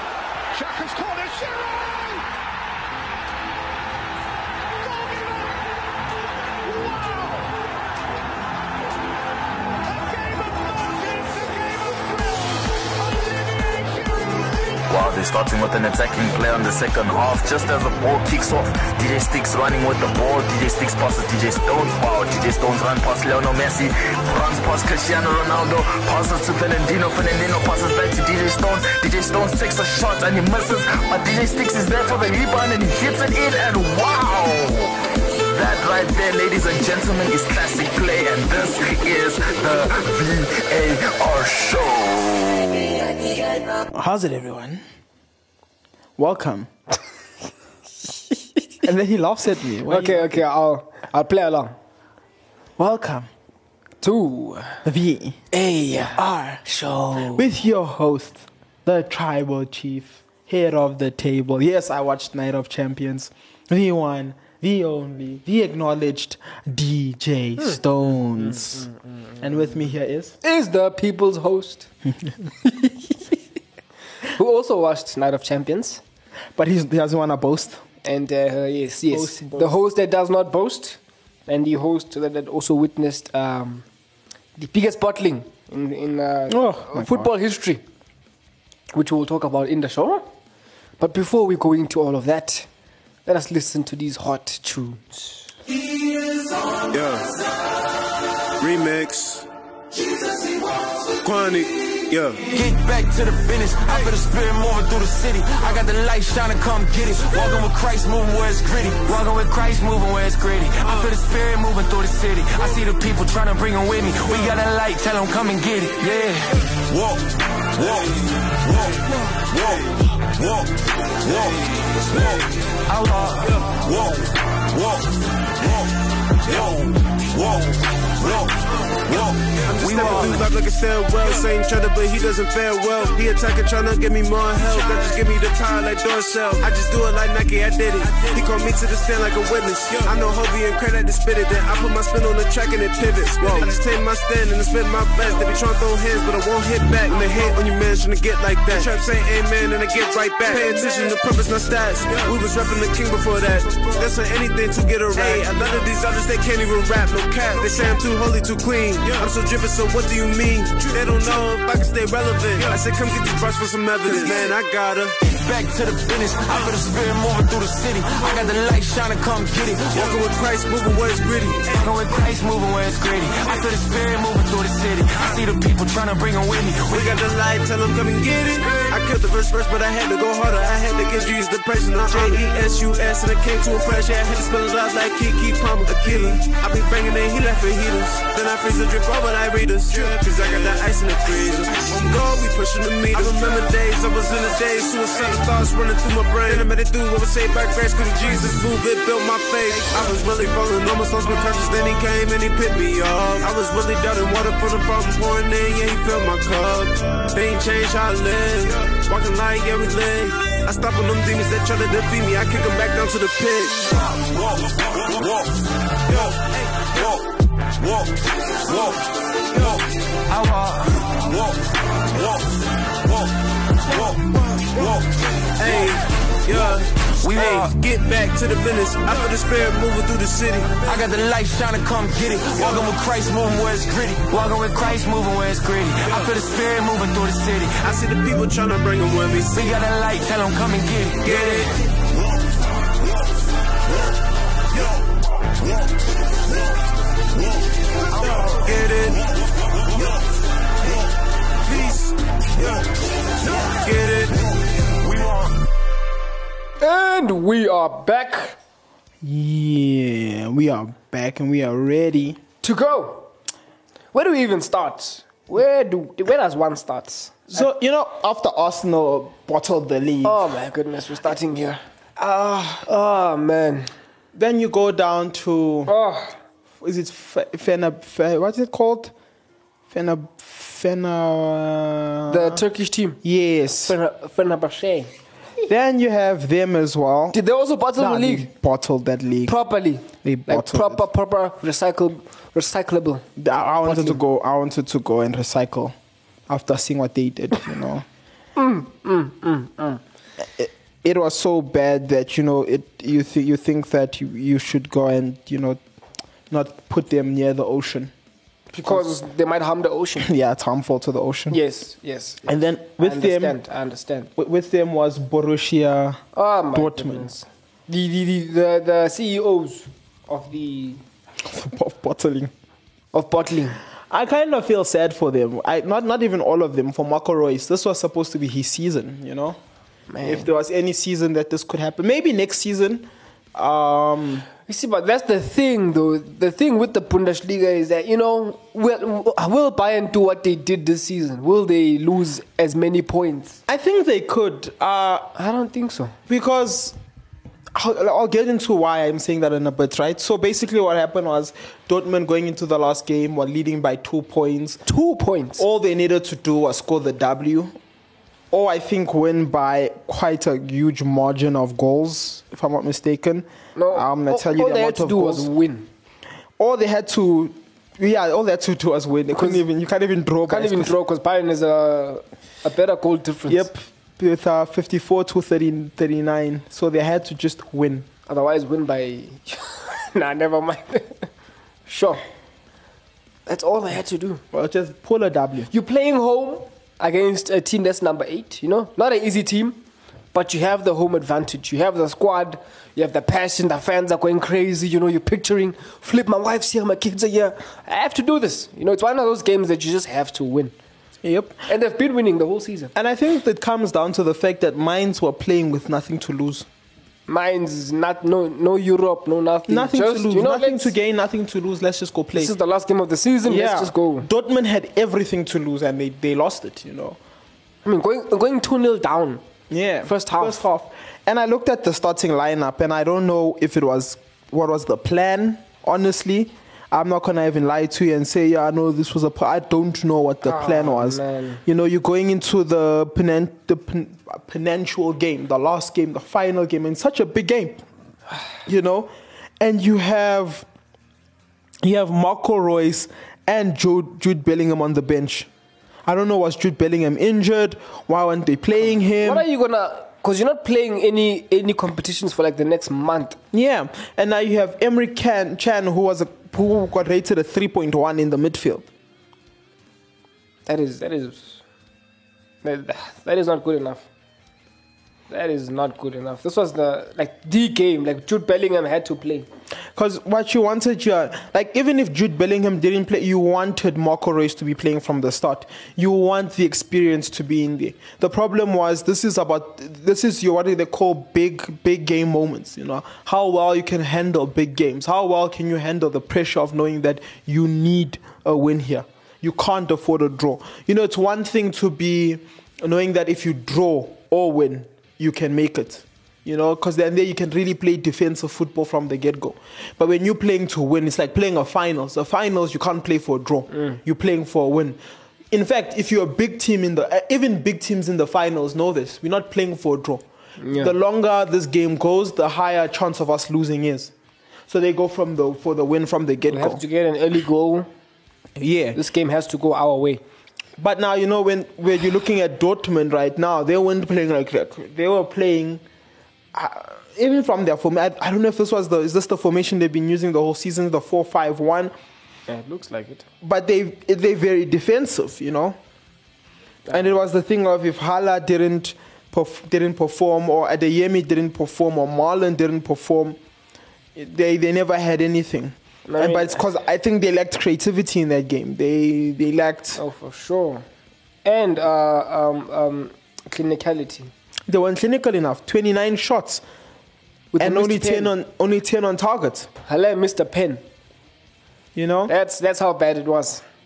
Xhaka's corner, Giroud! They're starting with an attacking play on the second half. Just as the ball kicks off, DJ Sticks running with the ball. DJ Sticks passes DJ Stones. Wow, DJ Stones run past Lionel Messi. Runs past Cristiano Ronaldo. Passes to Fernandinho. Fernandinho passes back to DJ Stones. DJ Stones takes a shot and he misses. But DJ Sticks is there for the rebound and he hits it in. And wow! That right there, ladies and gentlemen, is classic play. And this is the VAR show. How's it, everyone? Welcome. and then he laughs at me. Why Okay, okay, I'll I'll play along. Welcome to the A VAR show. with your host, the tribal chief, head of the table. Yes, I watched Night of Champions. The one, the only, the acknowledged DJ hmm. Stones. Hmm, hmm, and with me here is Is the people's host. Who also watched Night of Champions. But he's, he doesn't want to boast. And uh, yes, yes. Boast, boast. The host that does not boast. And the host that, that also witnessed um, the biggest bottling in, in uh, Oh, my football history. Which we'll talk about in the show. But before we go into all of that, let us listen to these hot tunes. Yeah. Remix. Quantity. Yeah. Get back to the business. I feel the spirit moving through the city. I got the light shining, come get it. Walking with Christ, moving where it's gritty. Walking with Christ, moving where it's gritty. I feel the spirit moving through the city. I see the people trying to bring them with me. We got a light, tell them come and get it. Yeah. Walk. Walk. Walk. Walk. Walk. Walk. Walk. I walk. Walk. Walk. Walk. Walk. Walk. Walk. I'm just We stepping walk. through life like a farewell. Same cheddar, but he doesn't fare well. He attacking, trying to give me more help. That just give me the power like Dorsell. I just do it like Nike, I did it. He called me to the stand like a witness. I know Hobie and Craig had to spit it. Then I put my spin on the track and it pivots. Whoa. I just take my stand and I spit my best. They be trying to throw hands, but I won't hit back. When they hit on you, man, to get like that. Trap say amen and I get right back. Pay attention to purpose, not stats. We was rapping the king before that. That's on anything to get a rap. A lot of these others, they can't even rap, no cap. They say I'm too holy, too clean. I'm so drippin', so what do you mean? They don't know if I can stay relevant. I said, come get these brush for some evidence. Man, I gotta. Back to the business. I feel the spirit moving through the city. I got the light shining, come get it. Walking with Christ, moving where it's gritty. Walking with Christ, moving where it's gritty. I feel the spirit moving through the city. I see the people trying to bring them with me. We got the light, tell them come and get it. I killed the first verse, but I had to go harder. I had to give Jesus the praise and the J-E-S-U-S, and I came to a fresh. Yeah, I had to spell his like Keke Palmer, a killer. I be banging and he left for Then I freeze the drip over like readers. Cause I got that ice in the freezer. On God, we pushing the meter. I remember days, I was in the days, suicidal thoughts running through my brain. Then I made it through, I was saved by grace, cause Jesus moved, it built my faith. I was really falling, almost lost my conscience, then he came and he picked me up. I was really doubting water from the problem pouring in, yeah, he filled my cup. They ain't changed how I live, walking like yeah, we live. I stop on them demons that try to defeat me, I kick them back down to the pit. Walk, walk. I walk. Walk, walk, walk, walk, walk. Hey, yeah. We walk. get back to the business. I feel the spirit moving through the city. I got the light shining, come get it. Walking with Christ, moving where it's gritty. Walking with Christ, moving where it's gritty. I feel the spirit moving through the city. I see the people trying to bring them with me. We got a light, tell them come and get it. Get it? Get it? Peace. Get it? And we are back Yeah, we are back and we are ready. to go. Where do we even start? Where do where does one start? So, you know, after Arsenal bottled the league, Oh my goodness, we're starting here. Ah, oh man. then you go down to, Oh, is it Fe- Fener, what's it called? Fener, Fener, the Turkish team. yes. Fener- Fenerbahce. Then you have them as well. Did they also bottle Nah, the they league bottled that league. properly? They Like bottled proper, proper recycle, recyclable. I I wanted to go. I wanted to go and recycle after seeing what they did. You know, mm, mm, mm, mm, It, it was so bad that you know it. You th- you think that you, you should go and you know not put them near the ocean. Because they might harm the ocean. yeah, it's harmful to the ocean. Yes, yes. And then I with them. I understand. with, with them was Borussia Oh Dortmund. The, the, the, the, the CEOs of the of bottling. of bottling. I kind of feel sad for them. I not not even all of them. For Marco Reus, this was supposed to be his season. You know, if there was any season that this could happen, maybe next season. Um, You see, but that's the thing, though. The thing with the Bundesliga is that you know, will will Bayern do what they did this season? Will they lose as many points? I think they could uh, I don't think so. because I'll, I'll get into why I'm saying that in a bit, right? So basically, what happened was Dortmund going into the last game were leading by two points. Two points. All they needed to do was score the W, or I think win by quite a huge margin of goals, if I'm not mistaken. no, I'm gonna all, tell you all the they amount had to of do goals. was win. all they had to, yeah, all they had to do was win. They couldn't even. You can't even draw. Can't even draw because Bayern is a a better goal difference. Yep, with uh, 54 to 30, 39. So they had to just win. Otherwise, win by. nah, never mind. sure. That's all they had to do. Well, just pull a W. You're playing home against a team that's number eight, you know? Not an easy team, but you have the home advantage. You have the squad, you have the passion, the fans are going crazy, you know, you're picturing, flip, my wife's here, my kids are here. I have to do this. You know, it's one of those games that you just have to win. Yep. And they've been winning the whole season. And I think that comes down to the fact that Mainz were playing with nothing to lose. Mainz not no no Europe, no nothing. Nothing Just, to lose. You know, nothing to gain, nothing to lose. Let's just go play. This is the last game of the season. Yeah. Let's just go. Dortmund had everything to lose and they, they lost it, you know. I mean, going going two 0 down. Yeah. First half. First half. And I looked at the starting lineup and I don't know if it was what was the plan, honestly. I'm not gonna even lie to you and say, yeah, I know this was a. pl- I don't know what the oh, plan was. man. You know, you're going into the penen- the pen- penantial game, the last game, the final game, and such a big game. You know, and you have you have Marco Reus and Jude, Jude Bellingham on the bench. I don't know was Jude Bellingham injured? Why weren't they playing him? What are you gonna? Because you're not playing any any competitions for like the next month. Yeah, and now you have Emre Can, Chan, who was a who got rated a 3.1 in the midfield. That is that is that, that is not good enough. That is not good enough. This was the like the game. Like Jude Bellingham had to play. Because what you wanted, you like even if Jude Bellingham didn't play, you wanted Marco Reus to be playing from the start. You want the experience to be in there. The problem was this is about this is your what they call big big game moments. You know how well you can handle big games. How well can you handle the pressure of knowing that you need a win here. You can't afford a draw. You know it's one thing to be knowing that if you draw or win, you can make it you know, because then there you can really play defensive football from the get go. But when you're playing to win, it's like playing a finals. The finals you can't play for a draw. You're playing for a win. In fact, if you're a big team in the, uh, even big teams in the finals know this. We're not playing for a draw. The longer this game goes, the higher chance of us losing is. So they go from the for the win from the get go. We have to get an early goal. Yeah. This game has to go our way. But now you know when when you're looking at Dortmund right now, they weren't playing like that. They were playing uh, even from their form. I, I don't know if this was the is this the formation they've been using the whole season, the four five one. Yeah, it looks like it. But they they very defensive, you know. And it was the thing of if Haller didn't perf- didn't perform or Adeyemi didn't perform or Marlon didn't perform, they they never had anything. I mean- but it's because I think they lacked creativity in that game. They they lacked Oh, for sure. And uh, um, um, clinicality. they weren't clinical enough. Twenty nine shots With and only ten on only ten on target. Hello, Mr. Pen. You know. That's that's how bad it was.